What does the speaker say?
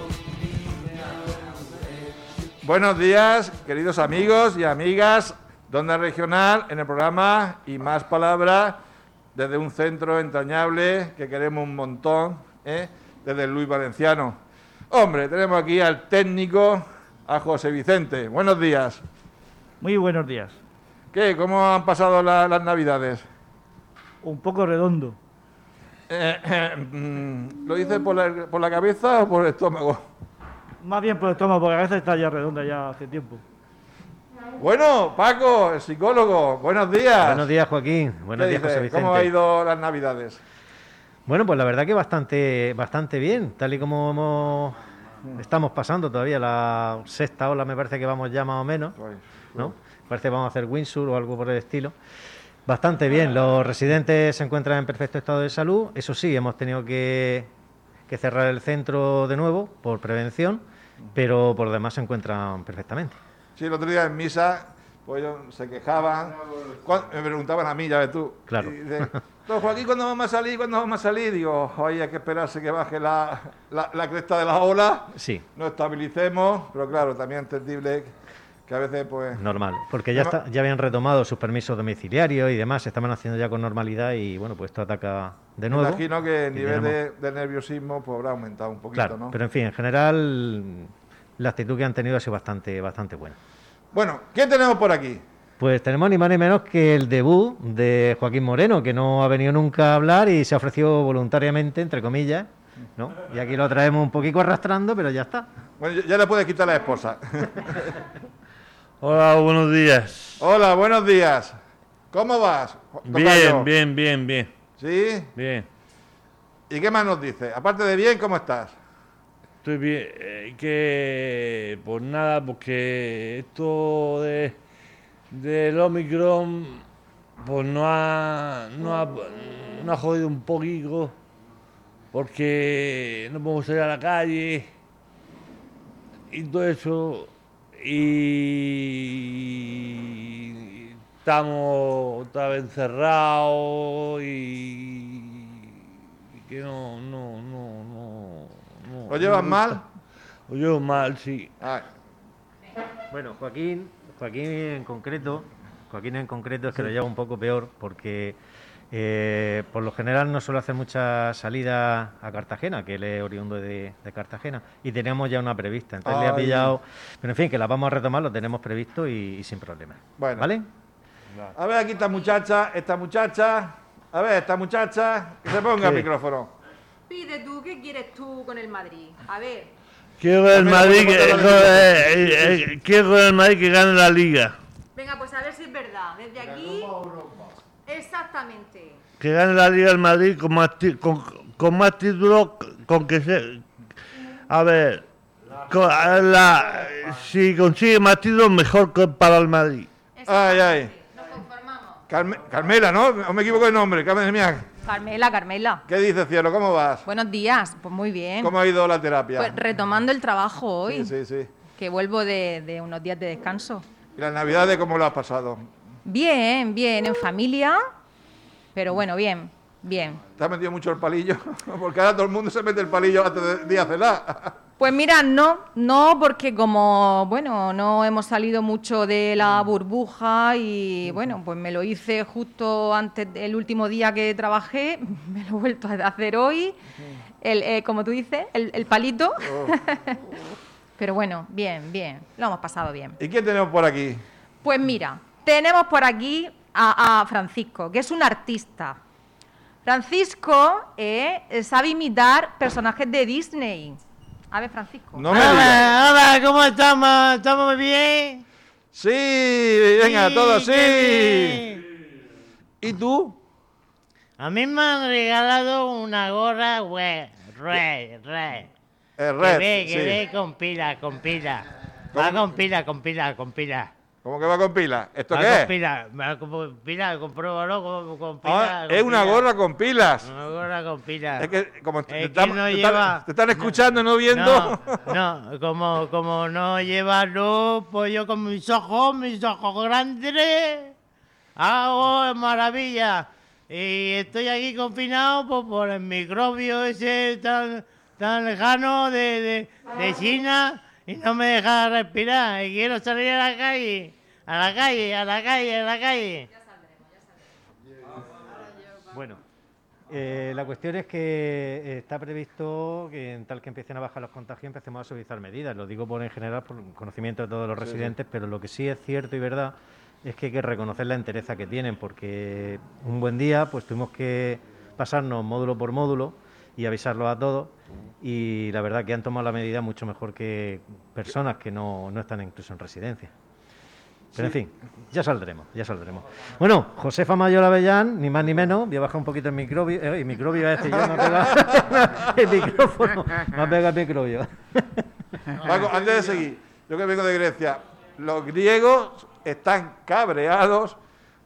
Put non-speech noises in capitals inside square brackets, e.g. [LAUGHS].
Buenos días, queridos amigos y amigas de Onda Regional, en el programa Y Más Palabras, desde un centro entrañable que queremos un montón, ¿eh? desde Luis Valenciano. Hombre, tenemos aquí al técnico, a José Vicente. Buenos días. Muy buenos días. ¿Qué? ¿Cómo han pasado la- las Navidades? Un poco redondo. Eh, eh, mm, ¿Lo dices por la, por la cabeza o por el estómago? Más bien por el estómago, porque a veces está ya redonda ya hace tiempo. Bueno, Paco, el psicólogo, buenos días. Buenos días, Joaquín. Buenos ¿Qué días, dices? José Vicente. ¿Cómo ha ido las Navidades? Bueno, pues la verdad que bastante, bastante bien, tal y como hemos- estamos pasando todavía la sexta ola, me parece que vamos ya más o menos, Pues, ¿no? Parece que vamos a hacer Windsor o algo por el estilo. Bastante bien, los residentes se encuentran en perfecto estado de salud. Eso sí, hemos tenido que, que cerrar el centro de nuevo por prevención, pero por lo demás se encuentran perfectamente. Sí, el otro día en misa, pues ellos se quejaban, me preguntaban a mí, ya ves tú. Claro. Y "Don Joaquín, ¿cuándo vamos a salir? ¿Cuándo vamos a salir? Digo, hoy hay que esperarse que baje la, la- la cresta de la ola, Sí, nos estabilicemos, pero claro, también entendible que a veces, pues... Normal, porque ya, está, ya habían retomado sus permisos domiciliarios y demás, se estaban haciendo ya con normalidad y bueno, pues esto ataca de Me nuevo. imagino que el nivel de, de nerviosismo pues, habrá aumentado un poquito, Claro, ¿no? pero en fin, en general la actitud que han tenido ha sido bastante, bastante buena. Bueno, ¿qué tenemos por aquí? Pues tenemos ni más ni menos que el debut de Joaquín Moreno, que no ha venido nunca a hablar y se ha ofrecido voluntariamente, entre comillas, ¿no? Y aquí lo traemos un poquito arrastrando, pero ya está. Bueno, ya- le puedes quitar la esposa. [LAUGHS] Hola, buenos días. Hola, buenos días. ¿Cómo vas? tocayo? Bien, bien, bien, bien, ¿Sí? bien. ¿Y qué más nos dice? Aparte de bien, ¿cómo estás? Bien. eh, que, pues nada, porque esto de del Omicron, pues no ha, no ha, no ha jodido un poquito, porque no podemos salir a la calle y todo eso. Y estamos otra vez encerrados y, que no. ¿Lo llevas no mal? Lo llevo mal, sí. Ay, Bueno, Joaquín, Joaquín en concreto, Joaquín en concreto es que lo lleva un poco peor porque eh, por lo general no suele hacer muchas salidas a Cartagena, que él es oriundo de, de Cartagena, y teníamos ya una prevista. Entonces le ha pillado, pero en fin, que la vamos a retomar, lo tenemos previsto y, y sin problema. Bueno. ¿Vale? A ver, aquí esta muchacha, esta muchacha. A ver, esta muchacha, que se ponga el micrófono. Pide tú, ¿qué quieres tú con el Madrid? A ver, Quiero el Madrid, que, eh, eh, eh, quiero el Madrid que gane la liga. venga, pues a ver si es verdad. Desde aquí. Exactamente. Que gane la liga el Madrid con más, ti- con, con más títulos, con que se... A ver, con- la- si consigue más títulos, mejor que para el Madrid. Ay, ay. Nos conformamos. Carme- Carmela, ¿no? ¿O me equivoco de nombre? Carmen mía. Carmela, Carmela. ¿Qué dices, cielo? ¿Cómo vas? Buenos días. Pues muy bien. ¿Cómo ha ido la terapia? Pues retomando el trabajo hoy, Sí, sí, sí. que vuelvo de, de unos días de descanso. ¿Y las navidades cómo lo has pasado? Bien, bien, en familia. Pero bueno, bien, bien. ¿Te has metido mucho el palillo? [LAUGHS] Porque ahora todo el mundo se mete el palillo antes de, de cenar. Pues mira, no, no, porque como, bueno, no hemos salido mucho de la burbuja y bueno, pues me lo hice justo antes del último día que trabajé, [LAUGHS] me lo he vuelto a hacer hoy, el, eh, como tú dices, el, el palito. [LAUGHS] Pero bueno, bien, bien, lo hemos pasado bien. ¿Y quién tenemos por aquí? Pues mira, tenemos por aquí a, a Francisco, que es un artista. Francisco eh, sabe imitar personajes de Disney. A ver, Francisco. No me digas. Hola, hola, ¿cómo estamos? ¿Estamos muy bien? Sí, venga, Sí, todos sí. ¿Y tú? A mí me han regalado una gorra red, red, red. El Que red. ve, que sí. ve con pila, con pila. Va con pila, con pila, con pila. ¿Cómo que va con pilas? ¿Esto Va qué con es? pila, va con pila, compruébalo con, con Ah, pila. es con una pila. gorra con pilas. Una gorra con pila. Es que como te, Es que estamos- no te lleva- están, te están escuchando, no, viendo. No, no, como, como no lleva luz, pues yo con mis ojos, mis ojos grandes, hago maravilla. Y estoy aquí confinado pues, por el microbio ese tan, tan lejano de, de, de China y no me deja respirar. Y quiero salir a la calle, a la calle, a la calle, a la calle. Bueno, eh, la cuestión es que eh, está previsto que en tal que empiecen a bajar los contagios empecemos a suavizar medidas. Lo digo por en general por conocimiento de todos los residentes, pero lo que sí es cierto y verdad es que hay que reconocer la entereza que tienen, porque un buen día pues tuvimos que pasarnos módulo por módulo y avisarlos a todos y la verdad que han tomado la medida mucho mejor que personas que no, no están incluso en residencia. Pero en fin, ya saldremos, ya saldremos. Bueno, Josefa Mayor Avellán, ni más ni menos, voy a bajar un poquito el microbio, eh, el microbio este, yo me ha pegado [LAUGHS] el micrófono, me ha pegado el microbio. [LAUGHS] Paco, antes de seguir, yo que vengo de Grecia, los griegos están cabreados,